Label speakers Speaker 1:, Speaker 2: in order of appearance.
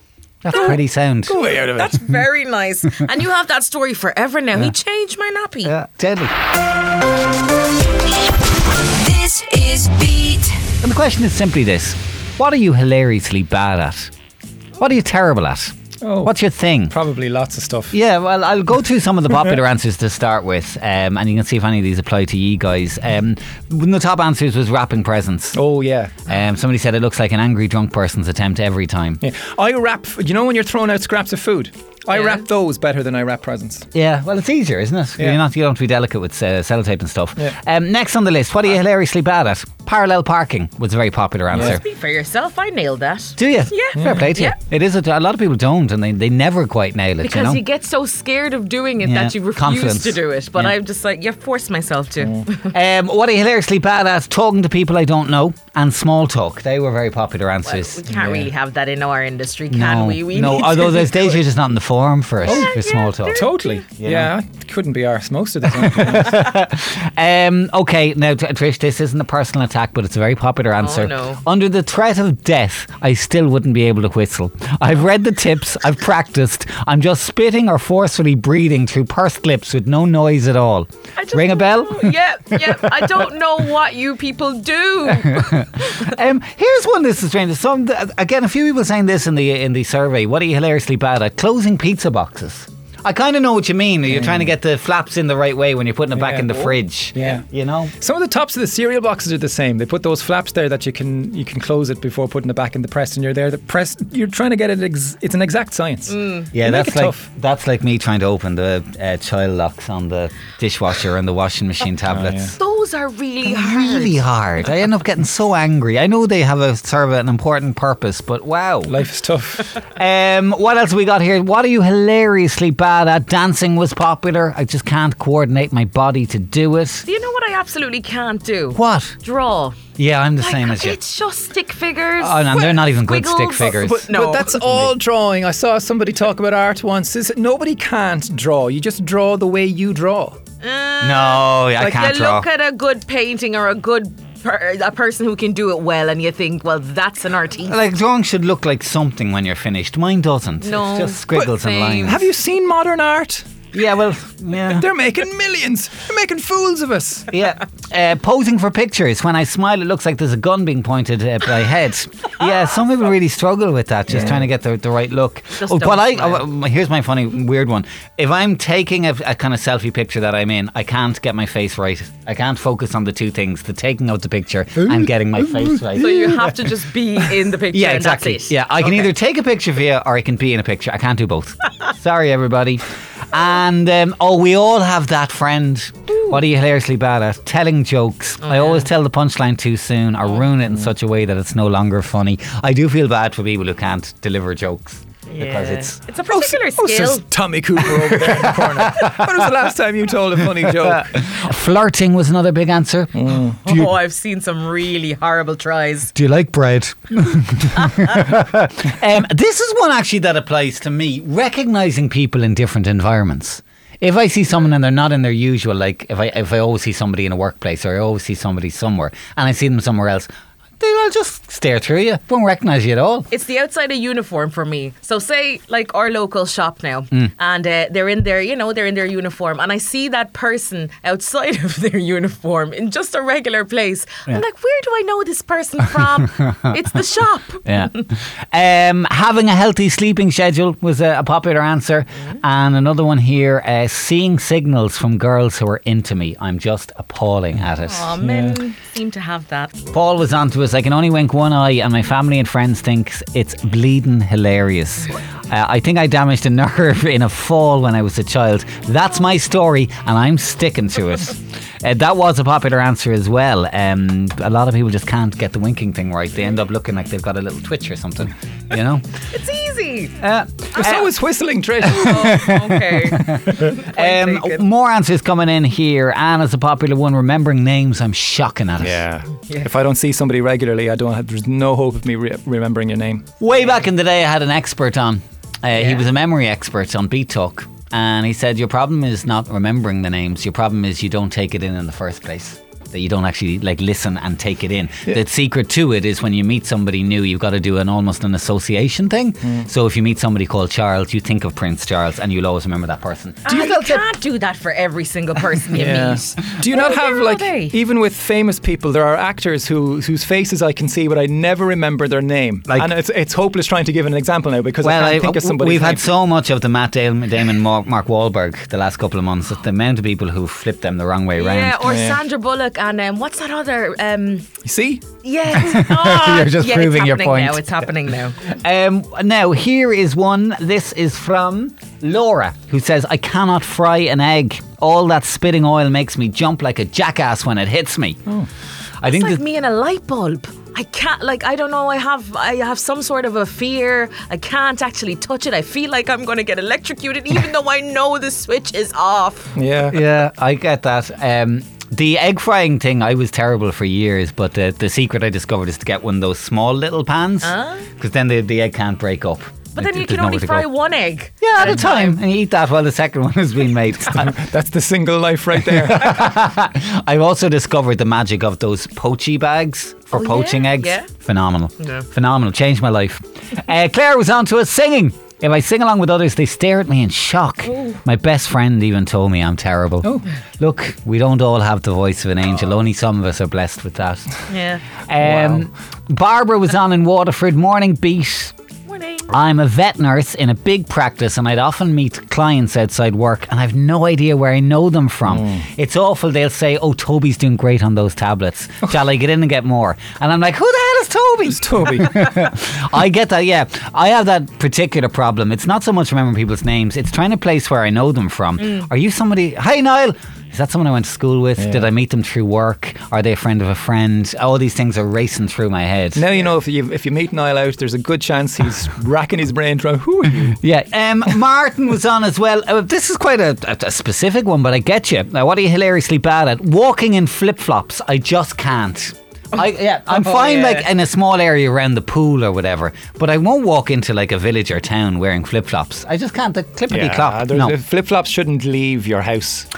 Speaker 1: That's pretty sound.
Speaker 2: Oh.
Speaker 3: Way out of it.
Speaker 2: That's very nice. and you have that story forever now. He changed my nappy.
Speaker 1: Yeah, deadly.
Speaker 4: This is Beat.
Speaker 1: And the question is simply this What are you hilariously bad at? What are you terrible at?
Speaker 5: Oh.
Speaker 1: What's your thing?
Speaker 5: Probably lots of stuff.
Speaker 1: Yeah, well, I'll go through some of the popular answers to start with, um, and you can see if any of these apply to you guys. Um, one of the top answers was wrapping presents.
Speaker 5: Oh yeah.
Speaker 1: Um, somebody said it looks like an angry drunk person's attempt every time.
Speaker 5: yeah. I wrap. You know when you're throwing out scraps of food. I
Speaker 2: Yeah.
Speaker 5: wrap those better than I wrap presents.
Speaker 1: Yeah, well, it's easier, isn't it?
Speaker 5: Yeah.
Speaker 1: You're not, you don't have to be delicate with uh, sellotape and stuff.
Speaker 5: Yeah. Uh.
Speaker 1: Um, next on the list, what are you hilariously bad at? Parallel parking was a very popular answer.
Speaker 2: Be for yourself. I nailed that.
Speaker 1: Do you?
Speaker 2: Yeah.
Speaker 1: Fair play to you.
Speaker 2: Yeah.
Speaker 1: It is a, a lot of people don't, and they, they never quite nail it.
Speaker 2: Because
Speaker 1: you
Speaker 2: you,
Speaker 1: know?
Speaker 2: get so scared of doing it
Speaker 1: Yeah.
Speaker 2: that you refuse
Speaker 1: Confidence.
Speaker 2: to do it. But
Speaker 1: Yeah.
Speaker 2: I'm just like, yeah, forced myself to.
Speaker 1: Um, what are you hilariously bad at? Talking to people I don't know and small talk. They were very popular
Speaker 2: Well, we
Speaker 1: answers.
Speaker 2: can't really have that in our industry, can
Speaker 1: no,
Speaker 2: we? We
Speaker 1: no.
Speaker 2: need to
Speaker 1: Although
Speaker 2: be
Speaker 1: there's days
Speaker 2: good.
Speaker 1: you're just not in the forum for it. for
Speaker 2: yeah,
Speaker 1: small talk.
Speaker 5: Totally. Yeah. I couldn't be arsed most of the time.
Speaker 1: Um, okay, now Tr- Trish, this isn't a personal attack, but it's a very popular answer.
Speaker 2: Oh, no.
Speaker 1: Under the threat of death, I still wouldn't be able to whistle. I've read the tips, I've practiced. I'm just spitting or forcefully breathing through pursed lips with no noise at all.
Speaker 2: I just
Speaker 1: Ring a
Speaker 2: don't
Speaker 1: bell?
Speaker 2: know. yeah, yeah. I don't know what you people do.
Speaker 1: Um, here's one. This is strange. Some again, a few people saying this in the in the survey. What are you hilariously bad at? Closing pizza boxes. I kind of know what you mean. You're trying to get the flaps in the right way when you're putting it back
Speaker 5: Yeah.
Speaker 1: in the fridge.
Speaker 5: Yeah.
Speaker 1: you know.
Speaker 5: Some of the tops of the cereal boxes are the same. They put those flaps there that you can you can close it before putting it back in the press, and you're there. The press. You're trying to get it. Ex- it's an exact science.
Speaker 2: Mm.
Speaker 1: Yeah,
Speaker 5: You make
Speaker 1: that's
Speaker 5: it
Speaker 1: like
Speaker 5: tough.
Speaker 1: that's like me trying to open the uh, child locks on the dishwasher and the
Speaker 5: Oh,
Speaker 1: washing machine tablets.
Speaker 2: Those are really hard.
Speaker 1: Really hard. I end up getting so angry. I know they have a serve an important purpose, but wow.
Speaker 5: Life is tough.
Speaker 1: Um, what else we got here? What are you hilariously bad at? Dancing was popular. I just can't coordinate my body to do it.
Speaker 2: Do you know what I absolutely can't do?
Speaker 1: What?
Speaker 2: Draw.
Speaker 1: Yeah, I'm the
Speaker 2: Like,
Speaker 1: same as you.
Speaker 2: It's just stick figures.
Speaker 1: Oh, no, they're not even good stick
Speaker 2: squiggles.
Speaker 1: figures.
Speaker 2: But no,
Speaker 5: But that's all drawing. I saw somebody talk about art once. Is it, nobody can't draw. You just draw the way you draw.
Speaker 1: No, I
Speaker 5: Like,
Speaker 1: can't
Speaker 2: you
Speaker 1: draw.
Speaker 2: look at a good painting or a good per- a person who can do it well, and you think, well, that's an artiste.
Speaker 1: like drawing should look like something when you're finished. Mine doesn't.
Speaker 2: No.
Speaker 1: it's just squiggles
Speaker 2: But-
Speaker 1: and lines.
Speaker 5: Have you seen modern art?
Speaker 1: Yeah, well, yeah.
Speaker 5: They're making millions. They're making fools of us.
Speaker 1: Yeah, uh, posing for pictures. When I smile, it looks like there's a gun being pointed at my head. Yeah, some people really struggle with that, just trying to get the, the right look.
Speaker 2: Just
Speaker 1: Oh, but
Speaker 2: don't
Speaker 1: I
Speaker 2: smile.
Speaker 1: oh, here's my funny weird one. If I'm taking a, a kind of selfie picture that I'm in, I can't get my face right. I can't focus on the two things: the taking of the picture and getting my face right.
Speaker 2: So you have to just be in the picture.
Speaker 1: Yeah,
Speaker 2: and
Speaker 1: exactly.
Speaker 2: That's it.
Speaker 1: Yeah, I can either take a picture of you or I can be in a picture. I can't do both. Sorry, everybody. And um, oh, we all have that friend. What are you hilariously bad at? Telling jokes. I always tell the punchline too soon
Speaker 2: Mm-hmm.
Speaker 1: or ruin it in such a way that it's no longer funny. I do feel bad for people who can't deliver jokes because
Speaker 2: Yeah.
Speaker 1: it's.
Speaker 2: It's a particular
Speaker 5: Oh,
Speaker 2: skill.
Speaker 5: says Tommy Cooper over there in the corner. When was the last time you told a funny joke?
Speaker 1: Flirting was another big answer.
Speaker 2: oh, I've seen some really horrible tries.
Speaker 1: Do you like bread? um, this is one actually that applies to me. Recognizing people in different environments. If I see someone and they're not in their usual, like if I if I always see somebody in a workplace or I always see somebody somewhere and I see them somewhere else, they will just stare through you. Won't recognize you at all.
Speaker 2: It's the outside of uniform for me. So say like our local shop now, and uh, they're in their, you know, they're in their uniform, and I see that person outside of their uniform in just a regular place. I'm like, where do I know this person from? it's the shop.
Speaker 1: Yeah. um, having a healthy sleeping schedule was a, a popular answer. And another one here uh, seeing signals from girls who are into me. I'm just appalling at it.
Speaker 2: Oh, men seem to have that.
Speaker 1: Paul was onto us. I can only wink one eye, and my family and friends think it's bleeding hilarious. Uh, I think I damaged a nerve in a fall when I was a child. That's my story, and I'm sticking to it. Uh, that was a popular answer as well. Um, a lot of people just can't get the winking thing right. They end up looking like they've got a little twitch or something, you know?
Speaker 2: It's easy.
Speaker 1: Uh,
Speaker 5: So is whistling, Trish.
Speaker 2: Oh, okay.
Speaker 1: um,
Speaker 2: taken.
Speaker 1: more answers coming in here. Anna's a popular one. Remembering names, I'm shocking at it.
Speaker 5: If I don't see somebody regularly, I don't. Have, there's no hope of me re- remembering your name.
Speaker 1: Way back in the day, I had an expert on. Uh, He was a memory expert on Beat Talk. And he said, Your problem is not remembering the names. Your problem is you don't take it in in the first place. that you don't actually like listen and take it in. The secret to it is when you meet somebody new, you've got to do an almost an association thing.
Speaker 5: Mm.
Speaker 1: So if you meet somebody called Charles, you think of Prince Charles, and you'll always remember that person.
Speaker 2: Do Ah, you, can't do that for every single person you meet.
Speaker 5: Do you
Speaker 2: Where
Speaker 5: not
Speaker 2: were
Speaker 5: have
Speaker 2: all
Speaker 5: like
Speaker 2: day?
Speaker 5: even with famous people, there are actors who whose faces I can see, but I never remember their name.
Speaker 1: Like-
Speaker 5: and it's it's hopeless trying to give an example now because I can't think of somebody.
Speaker 1: We've had so much of the Matt Damon, Damon Mark, Mark Wahlberg the last couple of months. that The amount of people who flip them the wrong way round.
Speaker 2: Yeah, or
Speaker 5: Yeah.
Speaker 2: Sandra Bullock and um, what's that other? Um,
Speaker 5: see,
Speaker 2: yeah, oh,
Speaker 1: You're just
Speaker 2: yeah,
Speaker 1: proving
Speaker 2: it's
Speaker 1: your
Speaker 2: happening
Speaker 1: point.
Speaker 2: Now it's happening now.
Speaker 1: Um, now, here is one. This is from Laura, who says, I cannot fry an egg. All that spitting oil makes me jump like a jackass when it hits me. I
Speaker 2: It's
Speaker 1: think
Speaker 2: Oh. like
Speaker 1: that-
Speaker 2: me and a light bulb. I can't like I don't know. I have I have some sort of a fear. I can't actually touch it. I feel like I'm going to get electrocuted, even though I know the switch is off.
Speaker 5: yeah.
Speaker 1: yeah, I get that. Um, the egg frying thing, I was terrible for years, but the, the secret I discovered is to get one of those small little pans because then the, the egg can't break up.
Speaker 2: Ah. But
Speaker 1: Like,
Speaker 2: then you
Speaker 1: there's
Speaker 2: can only
Speaker 1: nowhere to go.
Speaker 2: fry one egg.
Speaker 1: Yeah, at a time. And you eat that while the second one has been made. I-
Speaker 5: That's the single life right there.
Speaker 1: I've also discovered the magic of those poachy bags for
Speaker 2: Oh, yeah?
Speaker 1: poaching eggs.
Speaker 2: Yeah.
Speaker 1: Phenomenal.
Speaker 2: Yeah.
Speaker 1: Phenomenal. Changed my life. Uh, Claire was on to us singing. If I sing along with others, they stare at me in shock.
Speaker 2: Oh.
Speaker 1: My best friend even told me I'm terrible.
Speaker 5: Oh.
Speaker 1: Look, we don't all have the voice of
Speaker 2: Oh.
Speaker 1: an angel. Only some of us are blessed with that.
Speaker 2: Yeah.
Speaker 1: Um, Barbara was on in Waterford. Morning beat.
Speaker 2: Morning.
Speaker 1: I'm a vet nurse in a big practice, and I'd often meet clients outside work, and I've no idea where I know them from. It's awful. They'll say, "Oh, Toby's doing great on those tablets. Shall I get in and get more?" And I'm like, "Who the hell is Toby?"
Speaker 5: It's Toby.
Speaker 1: I get that, yeah. I have that particular problem. It's not so much remembering people's names, it's trying to place where I know them from. Are you somebody, hey Niall? Is that someone I went to school with? Did I meet them through work? Are they a friend of a friend? All these things are racing through my head.
Speaker 5: now you know if you if you meet Niall out, there's a good chance he's racking his brain trying. Who are you?
Speaker 1: Yeah, um, Martin was on as well. Uh, this is quite a, a, a specific one, but I get you. Now, what are you hilariously bad at? Walking in flip flops. I just can't. I, yeah, I'm
Speaker 2: Oh,
Speaker 1: fine
Speaker 2: yeah.
Speaker 1: like in a small area around the pool or whatever, but I won't walk into like a village or town wearing flip flops. I just can't. The clippity clop. No. Uh,
Speaker 5: flip flops shouldn't leave your house.